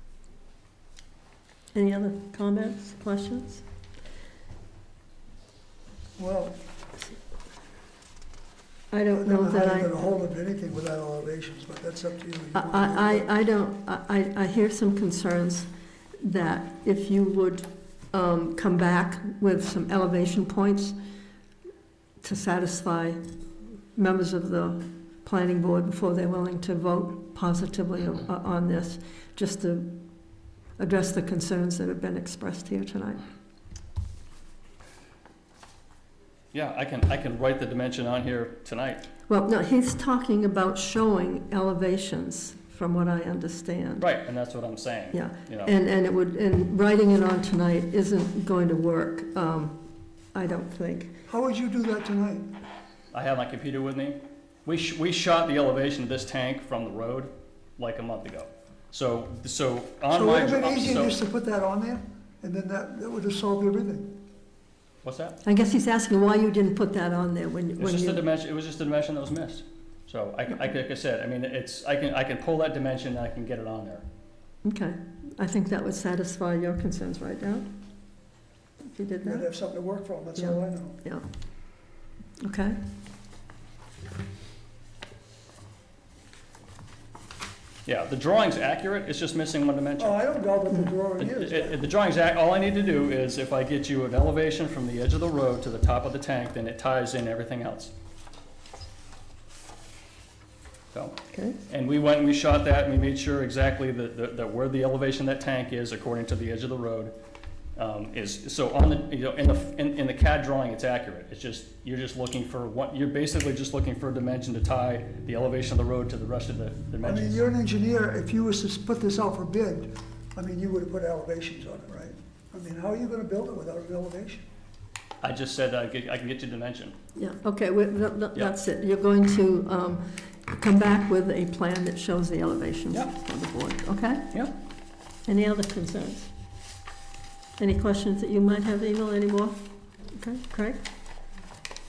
Any other comments, questions? Well, I I don't know don't know that how you're I, gonna hold up anything without elevations, but that's up to you. You wanna do I, that. I, I don't, I, I- I hear some concerns that if you would um, come back with some elevation points to satisfy members of the planning board before they're willing to vote positively o- on this, just to address the concerns that have been expressed here tonight. Yeah, I can, I can write the dimension on here tonight. Well, no, he's talking about showing elevations, from what I understand. Right, and that's what I'm saying, Yeah, you know. and, and it would, and writing it on tonight isn't going to work, um, I don't think. How would you do that tonight? I have my computer with me. We, sh- we shot the elevation of this tank from the road like a month ago. So, so on So my. would it have been easier so- just to put that on there, and then that, that would have solved everything. What's that? I guess he's asking why you didn't put that on there when, It's when just a you, dimension, it was just a dimension that was missed. So I, can- I, can- like I said, I mean, it's, I can, I can pull that dimension and I can get it on there. okay. I think that would satisfy your concerns right now, if you did You'd that, have something to work from, that's all I know. okay? Yeah, the drawing's accurate, it's just missing one dimension. Oh, I don't know what the drawing It- is. it- it- The drawing's, ac- all I need to do is if I get you an elevation from the edge of the road to the top of the tank, then it ties in everything else. So, Okay. and we went and we shot that and we made sure exactly that, that that where the elevation of that tank is according to the edge of the road. um, Is, so on the, you know, in the, in, in the CAD drawing, it's accurate. It's just, you're just looking for what, you're basically just looking for a dimension to tie the elevation of the road to the rest of I the mean, dimensions. you're an engineer, if you was to s- put this out for bid, I mean, you would have put elevations on it, right? I mean, how are you gonna build it without an elevation? I just said I could, I can get you dimension. Yeah, okay, we- th- th- Yeah. that's it. You're going to um, come back with a plan that shows the elevations Yeah. for the board, okay? Yeah. Any other concerns? Any questions that you might have, Emil, anymore? Okay, Craig?